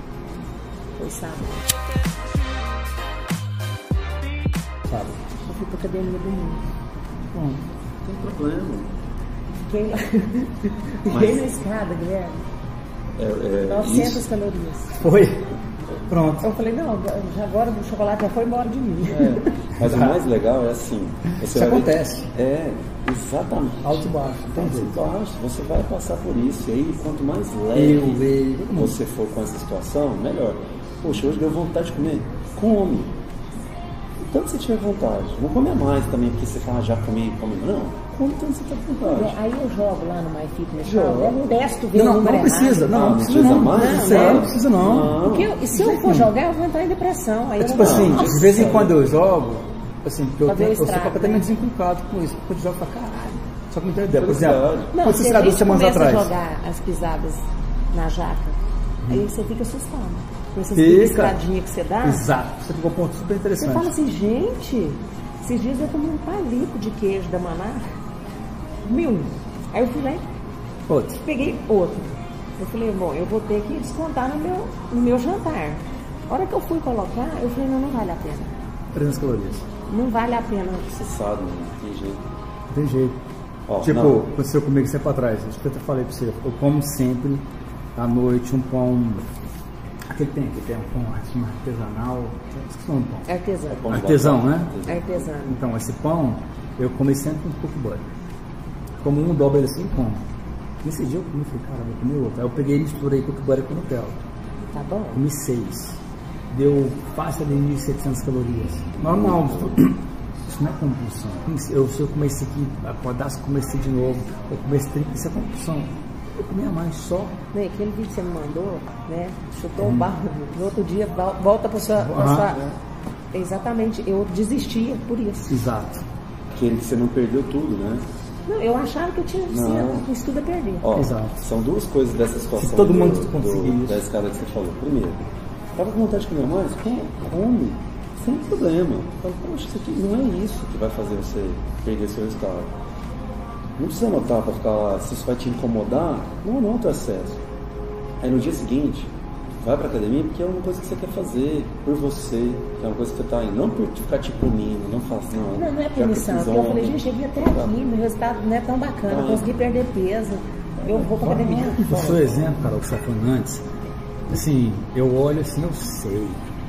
Foi sábado. Sábado. Eu fui pra academia domingo. Bom, não tem problema. Fiquei lá. Fiquei Mas- na escada, Guilherme. É, é, 900 isso. calorias. Foi. Pronto. Eu falei, não, já agora o chocolate já foi embora de mim. É, Mas o mais legal é assim. Você Isso vai ver- acontece. É, exatamente. Alto e baixo. Tem Alto e jeito. baixo, você vai passar por isso. E aí, quanto mais Eu, leve eu, todo mundo. você for com essa situação, melhor. Poxa, hoje deu vontade de comer. Come. Tanto você tiver vontade. Não come a mais também, porque você fala, "Ah, já comi, come. Não, come tanto você tá com vontade. Aí eu jogo lá no My Fitness Joga. Pal, eu não desto um ver Não, o não, número não precisa. errado. Não, Ah, não não precisa precisa não. mais? Ah, Não, Sério? não precisa não. Não. Porque eu- se eu for jogar, eu vou entrar em depressão. Aí É eu tipo não- assim, Nossa. de vez em quando eu jogo, assim, porque eu, Fazer tenho, o eu sou estrago, completamente né? desinculcado com isso, porque eu jogo pra caralho. Só que não tem ideia. Por exemplo, Verdade. Não, quando você você saiu vê que duas semanas começa atrás? Uhum. a jogar as pisadas na jaca, aí você fica assustado. Com essas Fica. piscadinhas que você dá, Exato, você pegou um ponto super você fala interessante. assim, gente, esses dias eu comi um palito de queijo da Maná, mil. Aí eu fui lá e Outro. peguei outro. Eu falei, bom, eu vou ter que descontar no meu, no meu jantar. A hora que eu fui colocar, eu falei, não, não vale a pena. 300 calorias. Não vale a pena. Sabe, né, não tem jeito. Não tem jeito. Ó, tipo, não. aconteceu comigo sempre atrás. Acho que eu até falei pra você. Eu como sempre à noite um pão. Aquele tem, que tem um pão assim, artesanal. Esqueci o nome do pão. É Artesano. É Bom de Artesão, batata. né? Artesano. Então, esse pão, eu comi sempre com cookie butter. Como um dobra ele assim e como. Nesse dia eu comi, falei, cara, vou comer outro. Aí eu peguei e misturei cookie butter com Nutella. Tá bom? Comi seis. Deu fácil de 1.700 calorias. Normal. Isso não é compulsão. Eu, se eu comecei aqui, acordasse, comecei de novo, eu comecei trinta, isso é compulsão. Eu comia mais só. Né, aquele vídeo que você me mandou, né? Chutou o barro, no outro dia vol- volta para sua, pra Aham. sua. Exatamente, eu desistia por isso. Exato. Aquele que você não perdeu tudo, né? Não, eu achava que eu tinha Não. sido, isso tudo é perder. Ó, Exato. são duas coisas dessa situação. Se todo mundo conseguir isso. Da escada que você falou. Primeiro, tava com vontade de comer mais? Come, come, sem problema. Fala, poxa, isso aqui não é isso que vai fazer você perder seu resultado. Não precisa anotar pra ficar lá, se isso vai te incomodar, não anota o excesso. Aí no dia seguinte, vai pra academia porque é uma coisa que você quer fazer por você, que é uma coisa que você tá aí, não por ficar te punindo, não faz, não. Não, não é já punição. fiz porque Eu falei, ontem. gente, cheguei até Tá. aqui, meu resultado não é tão bacana, Tá. consegui perder peso. Eu vou pra academia. O seu exemplo, cara, o que você tá falando antes, assim, eu olho assim, eu sei.